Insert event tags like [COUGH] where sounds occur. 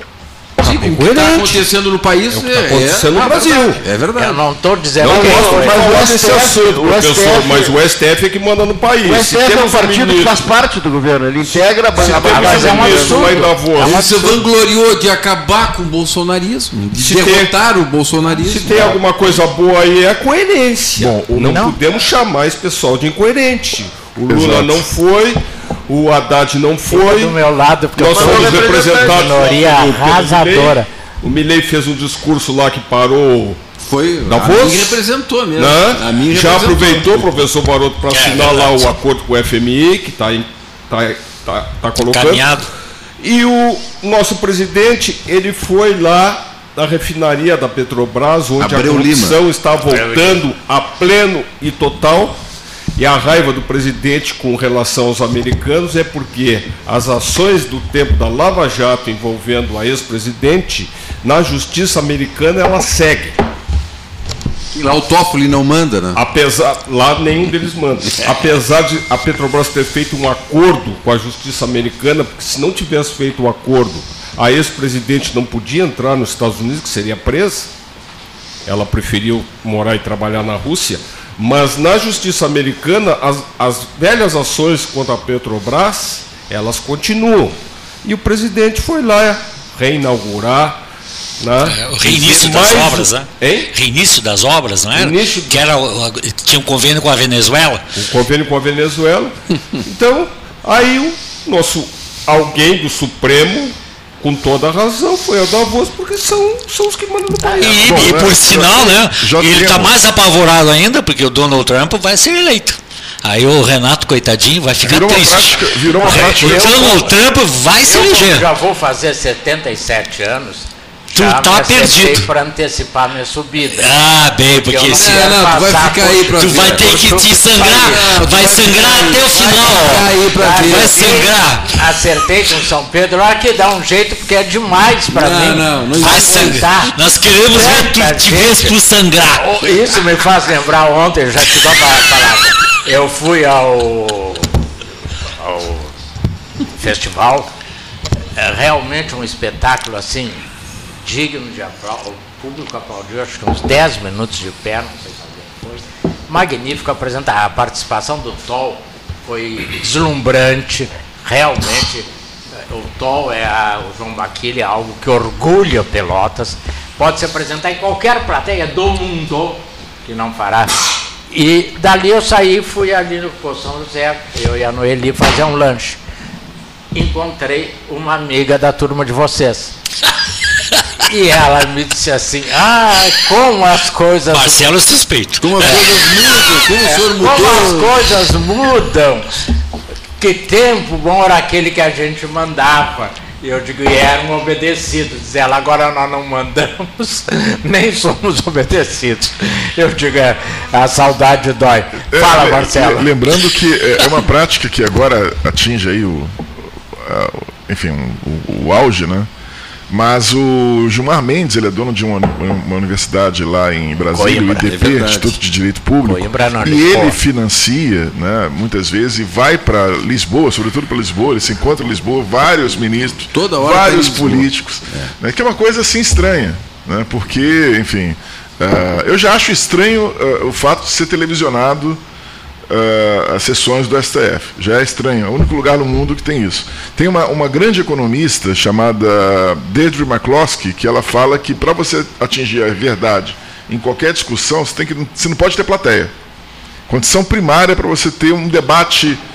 Tá Sim, o que está coerente. acontecendo no país É o que tá acontecendo no é Brasil. verdade, É Eu verdade. não estou dizendo Não que é gosto foi. de falar desse assunto, o professor, STF mas é o STF é que manda no país. O Se STF é um temos partido que ministro- faz parte do governo, ele integra a se banca. temos mas é um ministro absurdo. lá em Davos, Ele se vangloriou de acabar com o bolsonarismo, de Se derrotar o bolsonarismo. né? Se tem alguma coisa boa aí, é a coerência. Bom, o- não, Não. podemos chamar esse pessoal de incoerente. O Lula Exato. não foi, o Haddad não foi. do meu lado, porque Nós eu sou fomos representados minoria pelo- pelo arrasadora. Milley. O Milley fez um discurso lá que parou Foi. Da a voz? mim representou mesmo. né? A mim Já representou. aproveitou o professor Baroto É, É, para assinar lá verdade. o acordo com o FMI, que está tá, tá, tá colocando. Caminhado. E o nosso presidente, ele foi lá na refinaria da Petrobras, onde Abreu a corrupção Lima. está voltando a pleno e total. E a raiva do presidente com relação aos americanos é porque as ações do tempo da Lava Jato envolvendo a ex-presidente, na justiça americana, ela segue. E Lá o Toffoli não manda, né? Apesar, lá nenhum deles manda. Apesar de a Petrobras ter feito um acordo com a justiça americana, porque se não tivesse feito o acordo, a ex-presidente não podia entrar nos Estados Unidos, que seria presa. Ela preferiu morar e trabalhar na Rússia. Mas na justiça americana, as, as velhas ações contra a Petrobras, elas continuam. E o presidente foi lá reinaugurar. Né? É, o reinício Dizer das mais obras, um- né? Hein? Reinício das obras, né? não era? Reinício- Que era, o- o- tinha um convênio com a Venezuela. um convênio com a Venezuela. Então, aí o nosso alguém do Supremo, com toda a razão, foi a Davos, porque são, são os que mandam no país. E, Bom, e né, por já- sinal, né? já ele está temos. mais apavorado ainda, porque o Donald Trump vai ser eleito. Aí o Renato, coitadinho, vai ficar Virou uma triste. prática. Virou uma O Re- prática. o Donald Trump vai se Eu eleger. já vou fazer 77 anos. Tu já tá me acertei perdido. pra antecipar minha subida. Ah, bem, porque Eu não esse quero É, não, tu vai passar ficar por- aí pra Tu ver. vai ter que te sangrar, Não, tu vai vai sangrar ficar até aí, o vai final. ficar aí pra Vai ver. sangrar. Acertei com São Pedro. Olha que dá um jeito, porque é demais pra Não, mim. não, não Vai existe. sangrar. Nós queremos ver tu, Tanta te ver gente. tu sangrar. Oh, Isso me faz lembrar ontem, eu já te dou a pa- palavra. Eu fui ao, ao festival, é realmente um espetáculo assim, digno de aplauso. O público aplaudiu, acho que uns 10 minutos de pé, não sei se alguém foi. Magnífico apresentar. A participação do Tol foi deslumbrante, realmente. eh, O Tol é a- o João Baquilha, é algo que orgulha Pelotas. Pode se apresentar em qualquer plateia do mundo, que não fará. E dali eu saí e fui ali no Poço São José, eu e a Noeli, fazer um lanche. Encontrei uma amiga da turma de vocês. E ela me disse assim: Ah, como as coisas Marcelo é suspeito. Como as coisas mudam, como o É. senhor É, como as mudou. coisas mudam. Que tempo bom era aquele que a gente mandava. E eu digo, e eram obedecidos. Diz ela, agora nós não mandamos, [LAUGHS] nem somos obedecidos. Eu digo, é, a saudade dói. É, Fala, le- Marcelo. le- Lembrando que é é uma prática que agora atinge aí o, a- o- enfim, o, o auge, né? Mas o Gilmar Mendes, ele é dono de uma, uma universidade lá em Brasília, Coimbra, o IDP, é verdade. Instituto de Direito Público. Coimbra, não, e Lisboa. ele financia, né, muitas vezes, e vai para Lisboa, sobretudo para Lisboa, ele se encontra em Lisboa, vários ministros, Toda hora tá em vários Lisboa. políticos políticos, né, que é uma coisa assim estranha, né, porque, enfim, ah, eu já acho estranho ah, o fato de ser televisionado ah, as sessões do STF. Já é estranho, é o único lugar no mundo que tem isso. Tem uma, uma grande economista chamada Deirdre McCloskey que ela fala que para você atingir a verdade em qualquer discussão, você, tem que, você não pode ter plateia. Condição primária para você ter um debate